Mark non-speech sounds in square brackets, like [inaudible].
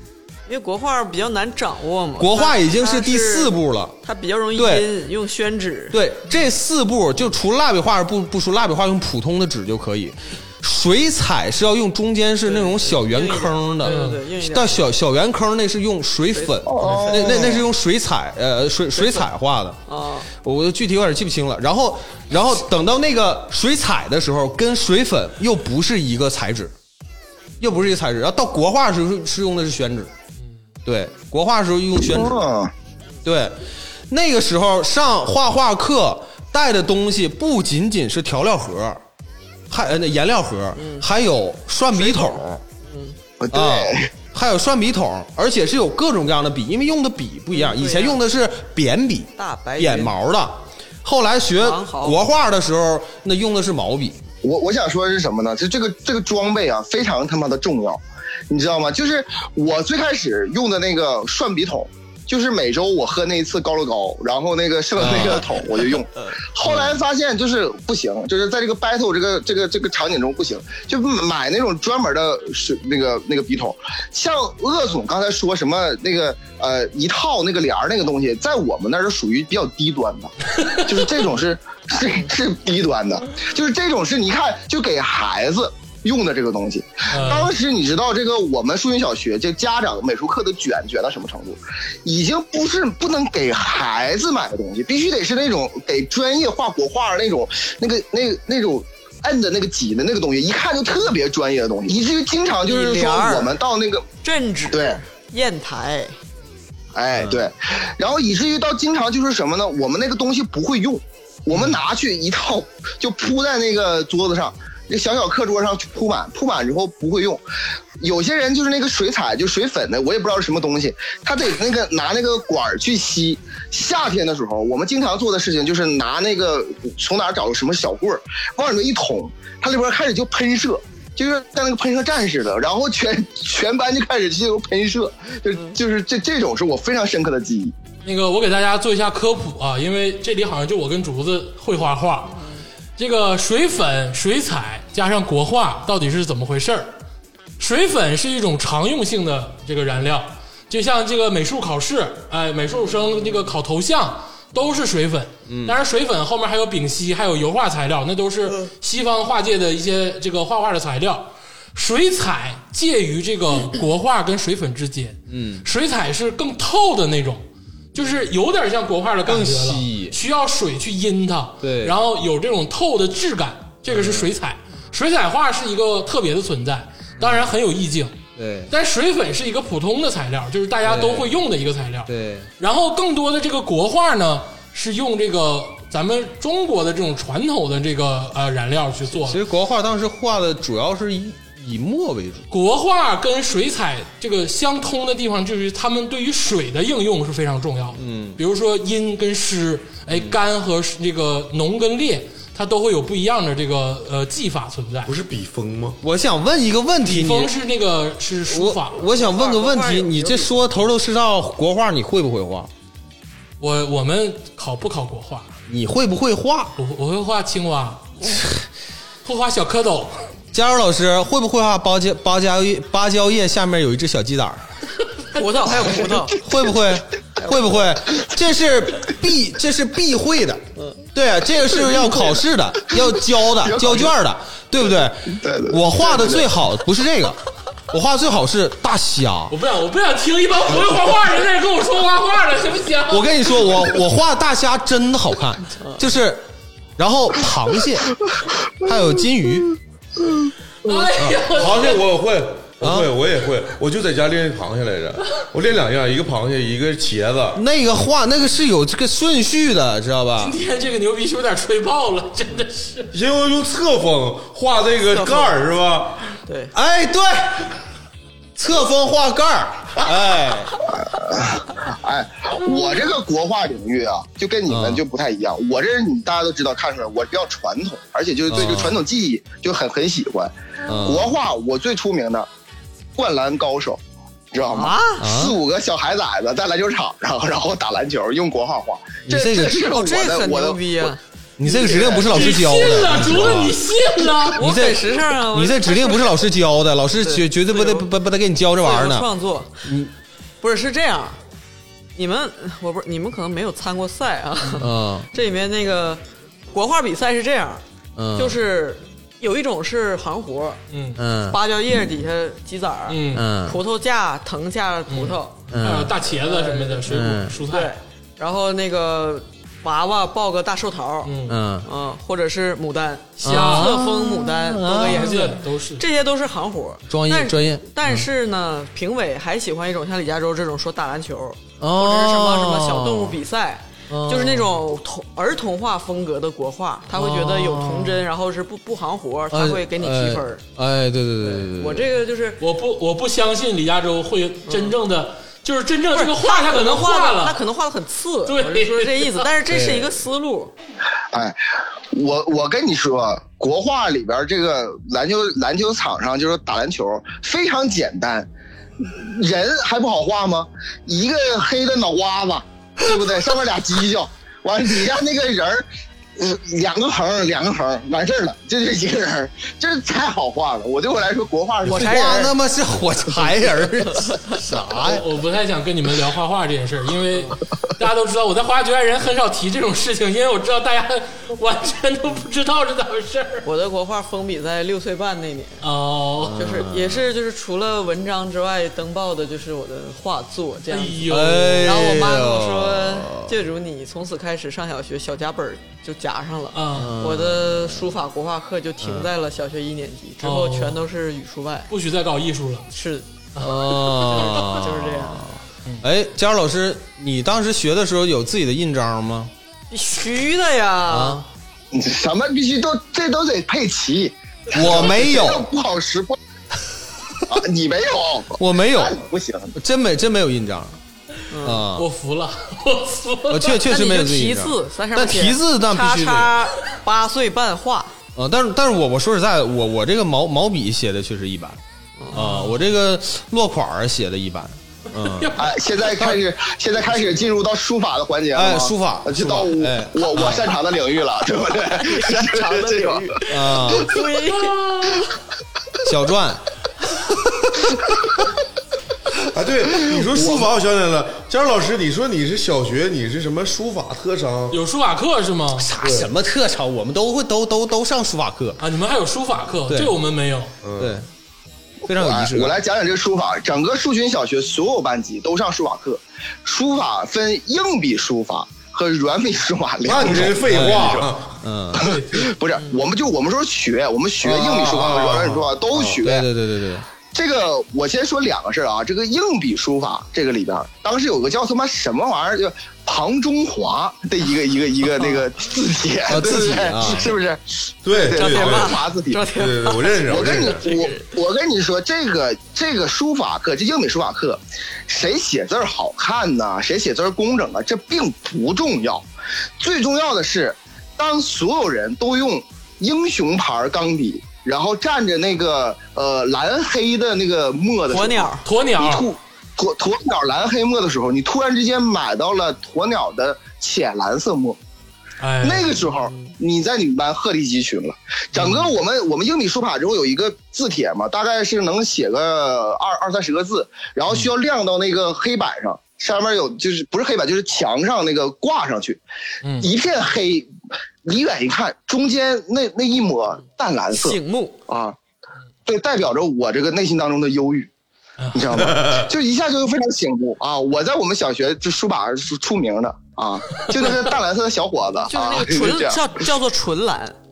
因为国画比较难掌握嘛，国画已经它是第四，步了。它它比较容易对印用宣纸，对，这四步就除蜡笔画不不除蜡笔画用普通的纸就可以，水彩是要用中间是那种小圆坑的，对对对硬一点哦到小小圆坑那是用水粉，那那那是用水彩呃水水彩画的。啊，我具体有点记不清了，然后，然后等到那个水彩的时候，跟水粉又不是一个材质，又不是一个材质。然后到国画的时候是用的是宣纸，对，国画的时候用宣纸，嗯，对，那个时候上画画课带的东西不仅仅是调料盒，还呃那颜料盒，还有涮笔筒哦对。啊。还有涮笔筒，而且是有各种各样的笔，因为用的笔不一样。以前用的是扁笔，大白扁云毛的，后来学王豪国画的时候，那用的是毛笔。我我想说的是什么呢？就这个这个装备啊，非常他妈的重要，你知道吗？就是我最开始用的那个涮笔筒，就是每周我喝那一次高乐高，然后那个剩那个桶我就用。后来发现就是不行，就是在这个 battle 这个这个这个场景中不行，就买那种专门的水那个那个笔筒。像鄂总刚才说什么那个呃一套那个帘儿那个东西，在我们那儿是属于比较低端的。就是这种是是是低端的，就是这种是你看就给孩子用的这个东西。嗯当时你知道这个我们树云小学这家长美术课都卷卷到什么程度，已经不是不能给孩子买的东西，必须得是那种给专业画国画那种那个那那种。摁的那个挤的那个东西，一看就特别专业的东西，以至于经常就是一说帘儿我们到那个镇纸，对，砚台，哎，对，然后以至于到经常就是什么呢？我们那个东西不会用，我们拿去一套就铺在那个桌子上，那小小课桌上去铺满，铺满之后不会用。有些人就是那个水彩，就水粉的，我也不知道是什么东西，他得那个拿那个管儿去吸。夏天的时候，我们经常做的事情就是拿那个从哪儿找个什么小棍儿，往里面一捅，它里边开始就喷射。就是像那个喷射战似的，然后全全班就开始进入喷射，就就是这这种是我非常深刻的记忆。那个，我给大家做一下科普啊，因为这里好像就我跟竹子会画画。这个水粉、水彩加上国画到底是怎么回事儿？水粉是一种常用性的这个燃料，就像这个美术考试，哎，美术生这个考头像都是水粉。当然，水粉后面还有丙烯，还有油画材料，那都是西方画界的一些这个画画的材料。水彩介于这个国画跟水粉之间，嗯，水彩是更透的那种，就是有点像国画的感觉了，更稀需要水去阴它，对然后有这种透的质感，这个是水彩。水彩画是一个特别的存在，当然很有意境，对但水粉是一个普通的材料，就是大家都会用的一个材料。对，然后更多的这个国画呢，是用这个咱们中国的这种传统的这个呃燃料去做其的。实国画当时画的主要是以以墨为主。国画跟水彩这个相通的地方，就是他们对于水的应用是非常重要的。嗯，比如说阴跟湿，哎，干和湿这个浓跟烈，它都会有不一样的这个呃技法存在不。是笔锋吗？我想问一个问题，风你是那个是书法我，我想问个问国画题，有你这说头头是道，国画你会不会画？我我们考不考国画？你会不会画？我我会画青蛙，不花小蝌蚪，佳茹老师会不会画芭蕉芭蕉叶？芭蕉叶下面有一只小鸡蛋，葡萄还有葡萄，会不 [laughs] 会？会不会？这是必这是必会的，对啊，这个是要考试的，要交的，交卷的，对不对？对对对我画的最好不是这个，我画的最好是大虾。我不想，我不想听一帮不会画画的人在这跟我说画画了，行不行？我跟你说，我我画大虾真的好看，就是，然后螃蟹，还有金鱼，哎呀，我螃蟹我也会，我会，我也会，我就在家练螃蟹来着。我练两样，一个螃蟹，一个茄子。那个画那个是有这个顺序的，知道吧？今天这个牛逼是有点吹爆了，真的是。因为我用侧锋画这个盖儿是吧？ [laughs] 对，哎，对，侧锋画盖儿，哎，哎，我这个国画领域啊，就跟你们就不太一样。我这人你大家都知道，看出来我比较传统，而且就是对这个传统技艺就很很喜欢。嗯国画我最出名的《灌篮高手》，知道吗？啊四五个小孩崽子在篮球场，然后然后打篮球，用国画画。这你这个是我哦，这的很我的牛逼啊！你这个指定不是老你师信教的，了，竹子，你信了？我你这很时尚啊！你这指定不是老师教的，老师绝对绝对不得自由不不得给你教这这玩意儿呢。创作，不是是这样，你们我不是你们可能没有参过赛啊。 [laughs] 嗯这里面那个国画比赛是这样，嗯，就是有一种是行活，嗯嗯芭蕉叶底下鸡仔儿，嗯，嗯葡萄架藤架葡萄，还有嗯啊大茄子什么的水果嗯蔬对菜，，然后那个娃娃抱个大寿桃，嗯嗯，嗯，或者是牡丹，香侧风牡丹多个颜哎这色些，都是啊这些都是行活，专业但专业但是呢，评委还喜欢一种像李佳洲这种说打篮球，哦或者是什么什么小动物比赛。哦就是那种童儿童画风格的国画，他会觉得有童真，然后是不不行活，他会给你提分儿。哎。哎，对对对对对，我这个就是我不我不相信李嘉洲会真正的，就是真正这个画他可能画的，他了，可能画的很次，对我是说这意思。但是这是一个思路，哎，我我跟你说，国画里边这个篮球篮球场上就是打篮球非常简单，人还不好画吗？一个黑的脑瓜子，对不对？上面俩犄角，完底下那个人儿。呃两个横，两个横，完事儿了，就这一个人儿，这太好画了。我对我来说，国画是我最才人画那么是火柴人 [laughs] 儿，啊啥呀？我我不太想跟你们聊画画这件事儿，因为大家都知道我在花局外人很少提这种事情，因为我知道大家 [laughs] 完全都不知道是咋回事儿。我的国画封笔在六岁半那年，哦，就是也是就是除了文章之外登报的就是我的画作这哎样子。呦，哎呦然后我妈跟我哎说：“借如你从此开始上小学，小夹本儿就夹上了。啊，嗯我的书法国画课就停在了小学一年级，之后全都是语数外。不许再搞艺术了。是， [laughs] 哦，就是这样。哎，佳茹老师，你当时学的时候有自己的印章吗？必须的呀！啊，什么必须都这都得配齐。我没有这不好识破。啊，你没有，我没有那，你不行。真没真没有印章啊。我服了， [laughs] 我服我了。确确实没有那自你己就题印章字，三十但题字那必须得有叉叉八岁 [laughs] 半画，啊，但是但是我我说实在的，我我这个毛毛笔写的确实一般啊，我这个落款儿写的一般，哎，现在开始，现在开始进入到书法的环节了吗。哎书法就到书我、法哎我我擅长的领域了，对不对？擅长的领域啊， [laughs] 小 [laughs] 篆，啊，对，你说书法，我想起来了，佳茹老师，你说你是小学，你是什么书法特长？有书法课是吗？啥什么特长，我们都会都都都上书法课，啊，你们还有书法课，对这我们没有。对，嗯非常有哎仪式 [laughs] 我感。来讲讲这个书法。整个树群小学所有班级都上书法课，书法分硬笔书法和软笔书法那两你种哎真。是废话，啊嗯，不是，我们就我们说学，我们学硬笔书法和软笔书法都学。对对对对对，这个我先说两个事儿啊，这个硬笔书法这个里边儿，当时有个叫他妈什么玩意儿，就庞中华的一个一个一个那个字帖，啊对不字对？帖啊是是不是？对对张对天对霸华字体张对天对，对我认识，我我跟认你识。我我跟你说，这个这个书法课，这硬笔书法课，谁写字儿好看呐、谁写字儿工整啊？这并不重要，最重要的是，当所有人都用英雄牌钢笔，然后蘸着那个呃蓝黑的那个墨的时候鸵鸟，鸵鸟你突鸵鸵鸟蓝黑墨的时候，你突然之间买到了鸵鸟的浅蓝色墨，哎，那个时候你在你们班鹤立鸡群了。整个我嗯们我们英语书法中有一个字帖嘛，大概是能写个二二三十个字，然后需要亮到那个黑板上，上面有就是不是黑板就是墙上那个挂上去，嗯一片黑，离远一看，中间那那一抹淡蓝色醒目，啊，对，代表着我这个内心当中的忧郁。你知道吗？就一下就非常醒目啊！我在我们小学就书法是出名的啊，就那个淡蓝色的小伙子就是那啊，个就是纯这样。叫叫做纯蓝，